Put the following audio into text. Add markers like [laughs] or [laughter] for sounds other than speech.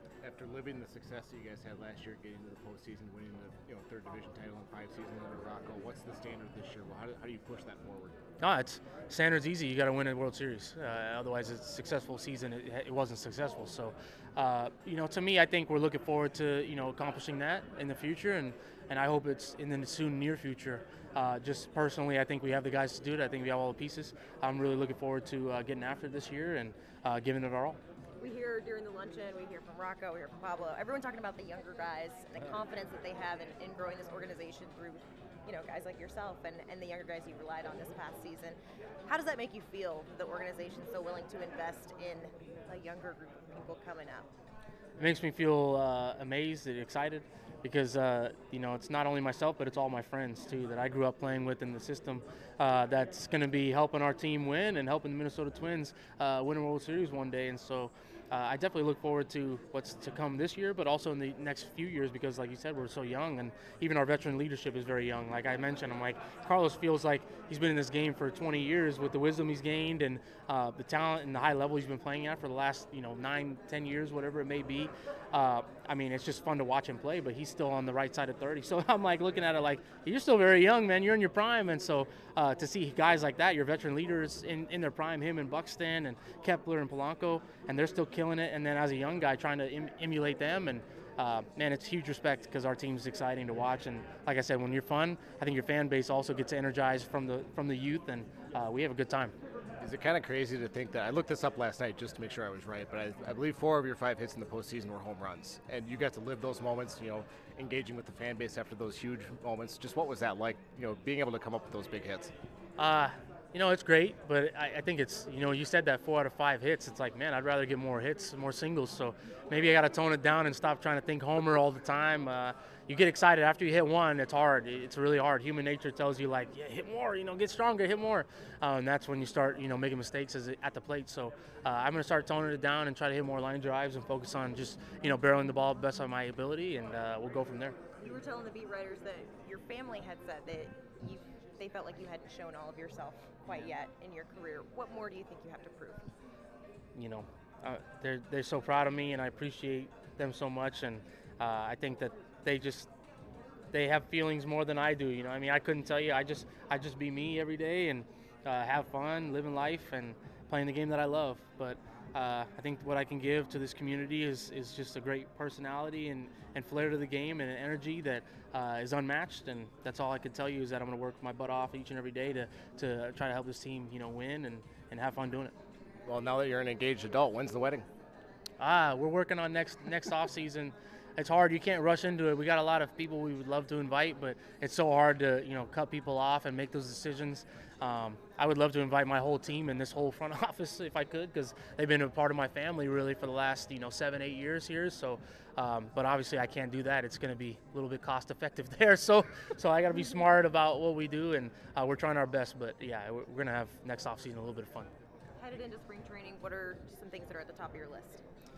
after living the success that you guys had last year, getting to the postseason, winning the you know third division title in five seasons under Rocco, what's the standard this year? How do, how do you push that forward? No, it's standard's easy. You got to win a World Series. Uh, otherwise, it's a successful season. It, it wasn't successful. So, uh, you know, to me, I think we're looking forward to you know accomplishing that in the future, and and I hope it's in the soon near future. Uh, just personally, I think we have the guys to do it. I think we have all the pieces. I'm really looking forward to uh, getting after this year and uh, giving it our all we hear during the luncheon, we hear from Rocco, we hear from Pablo, everyone talking about the younger guys and the confidence that they have in, in growing this organization through, you know, guys like yourself and, and the younger guys you relied on this past season. How does that make you feel, the organization so willing to invest in a younger group of people coming up? It makes me feel uh, amazed and excited because uh, you know it's not only myself but it's all my friends too that I grew up playing with in the system uh, that's going to be helping our team win and helping the Minnesota Twins uh, win a World Series one day and so uh, I definitely look forward to what's to come this year, but also in the next few years because, like you said, we're so young, and even our veteran leadership is very young. Like I mentioned, I'm like Carlos feels like he's been in this game for 20 years with the wisdom he's gained and uh, the talent and the high level he's been playing at for the last you know nine ten years, whatever it may be. Uh, I mean, it's just fun to watch him play, but he's still on the right side of 30. [laughs] So I'm like looking at it like you're still very young, man. You're in your prime, and so uh, to see guys like that, your veteran leaders in, in their prime, him and Buxton and Kepler and Polanco, and they're still killing it. And then as a young guy, trying to em- emulate them and uh, man, it's huge respect because our team's exciting to watch. And like I said, when you're fun, I think your fan base also gets energized from the from the youth, and uh, we have a good time. Is it kind of crazy to think that I looked this up last night just to make sure I was right, but I, I, believe four of your five hits in the postseason were home runs, and you got to live those moments. You know, engaging with the fan base after those huge moments. Just what was that like? You know, being able to come up with those big hits. Uh, you know, it's great, but I, I, think it's, you know, you said that four out of five hits. It's like, man, I'd rather get more hits, more singles. So maybe I got to tone it down and stop trying to think homer all the time. Uh, you get excited after you hit one. It's hard. It's really hard. Human nature tells you like, yeah, hit more. You know, get stronger, hit more. Uh, and that's when you start, you know, making mistakes at the plate. So uh, I'm gonna start toning it down and try to hit more line drives and focus on just, you know, barreling the ball best of my ability, and uh, we'll go from there. You were telling the beat writers that your family had said that you they felt like you hadn't shown all of yourself quite yet in your career. What more do you think you have to prove? You know, uh, they're they're so proud of me, and I appreciate them so much. And uh, I think that they just they have feelings more than I do. You know, I mean, I couldn't tell you. I just I just be me every day and uh, have fun, living life, and playing the game that I love. But uh, I think what I can give to this community is, is just a great personality and, and flair to the game and an energy that uh, is unmatched. And that's all I can tell you is that I'm going to work my butt off each and every day to, to try to help this team, you know, win and, and have fun doing it. Well, now that you're an engaged adult, when's the wedding? Ah, we're working on next next [laughs] off season. It's hard. You can't rush into it. We got a lot of people we would love to invite, but it's so hard to you know cut people off and make those decisions. Um, I would love to invite my whole team and this whole front [laughs] office if I could, because they've been a part of my family really for the last you know seven, eight years here. So, um, but obviously I can't do that. It's going to be a little bit cost effective [laughs] there. So, so I got to be smart about what we do, and uh, we're trying our best. But yeah, we're, we're going to have next off season a little bit of fun. Headed into spring training, what are some things that are at the top of your list?